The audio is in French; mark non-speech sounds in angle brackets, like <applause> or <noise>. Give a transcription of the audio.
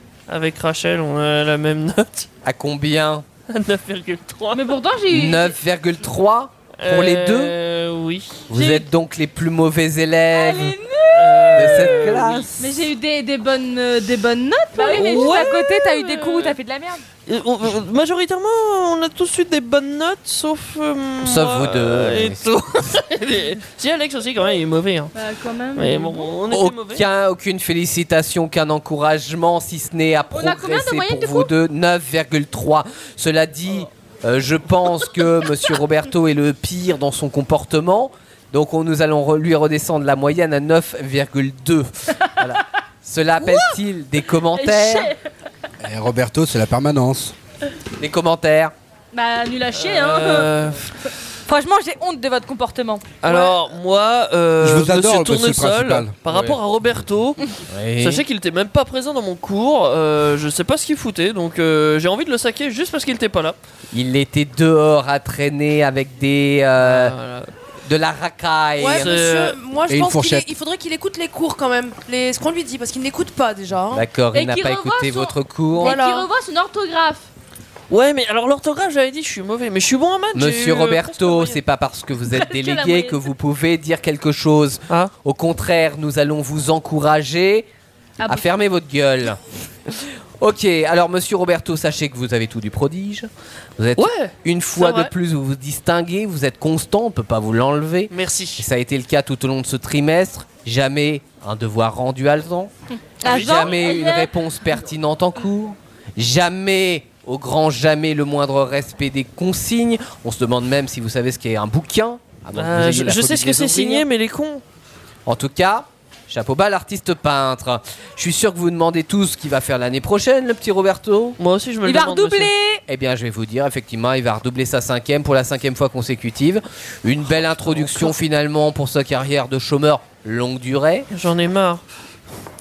avec Rachel, on a la même note. À combien 9,3. Mais pourtant, j'ai eu. 9,3 pour les deux. Euh, Oui. Vous êtes donc les plus mauvais élèves de Euh, cette classe. Mais j'ai eu des, des bonnes, euh, des bonnes notes. Bah oui, mais juste Ouais. à côté, t'as eu des cours où t'as fait de la merde. Euh, on- euh, Majoritairement, on a tous eu des bonnes notes, sauf. euh, Sauf moi vous deux. Et tout. <laughs> si Alex aussi, quand même, il est mauvais. hein. quand même. Mais bon, on était mauvais. Aucun, aucune félicitation, aucun encouragement, si ce n'est à On a combien de progresser moyenne, pour vous deux 9,3. Cela dit, euh, je pense que <laughs> Monsieur Roberto est le pire dans son comportement. Donc on, nous allons re- lui redescendre la moyenne à 9,2. <laughs> Voilà. Cela appelle-t-il des commentaires Et Roberto, c'est la permanence. Des commentaires Bah, nul à chier, hein. Euh, Franchement, j'ai honte de votre comportement. Alors, moi, euh, Je vous monsieur adore, monsieur le Tournesol, principal. par Oui. rapport à Roberto, sachez qu'il était même pas présent dans mon cours. euh, je sais pas ce qu'il foutait, donc euh, j'ai envie de le saquer juste parce qu'il était pas là. Il était dehors à traîner avec des. euh, De la racaille. Ouais, Euh, monsieur, moi Et je une pense qu'il fourchette. est- il faudrait qu'il écoute les cours quand même, les, ce qu'on lui dit, parce qu'il n'écoute pas déjà. hein. D'accord, Et il n'a qu'il pas revoit écouté son- votre cours. Et qui revoit son orthographe. Ouais, mais alors l'orthographe, j'avais dit, je suis mauvais, mais je suis bon en maths. j'ai eu, Monsieur euh, Roberto, c'est pas parce que <laughs> vous êtes Presque la délégué moyenne. que vous pouvez dire quelque chose. Au contraire, nous allons vous encourager Ah à bon fermer votre gueule. <laughs> Ok, alors monsieur Roberto, sachez que vous avez tout du prodige. Vous êtes une fois c'est de vrai. plus vous vous distinguez, vous êtes constant, on peut pas vous l'enlever. Merci. ça a été le cas tout au long de ce trimestre. Jamais un devoir rendu à temps. Ah, Jamais une réponse pertinente en cours. Jamais, au grand jamais, le moindre respect des consignes. On se demande même si vous savez ce qu'est un bouquin. avant que vous Euh, ayez je la je folie sais ce de que les c'est ouvrir. signé, mais les cons. En tout cas, chapeau bas à l'artiste peintre. Je suis sûr que vous vous demandez tous ce qu'il va faire l'année prochaine, le petit Roberto. Moi aussi, je me Il va redoubler Eh bien, je vais vous dire, effectivement, il va redoubler sa cinquième pour la cinquième fois consécutive. Une Oh, belle introduction, finalement, pour sa carrière de chômeur longue durée. J'en ai marre.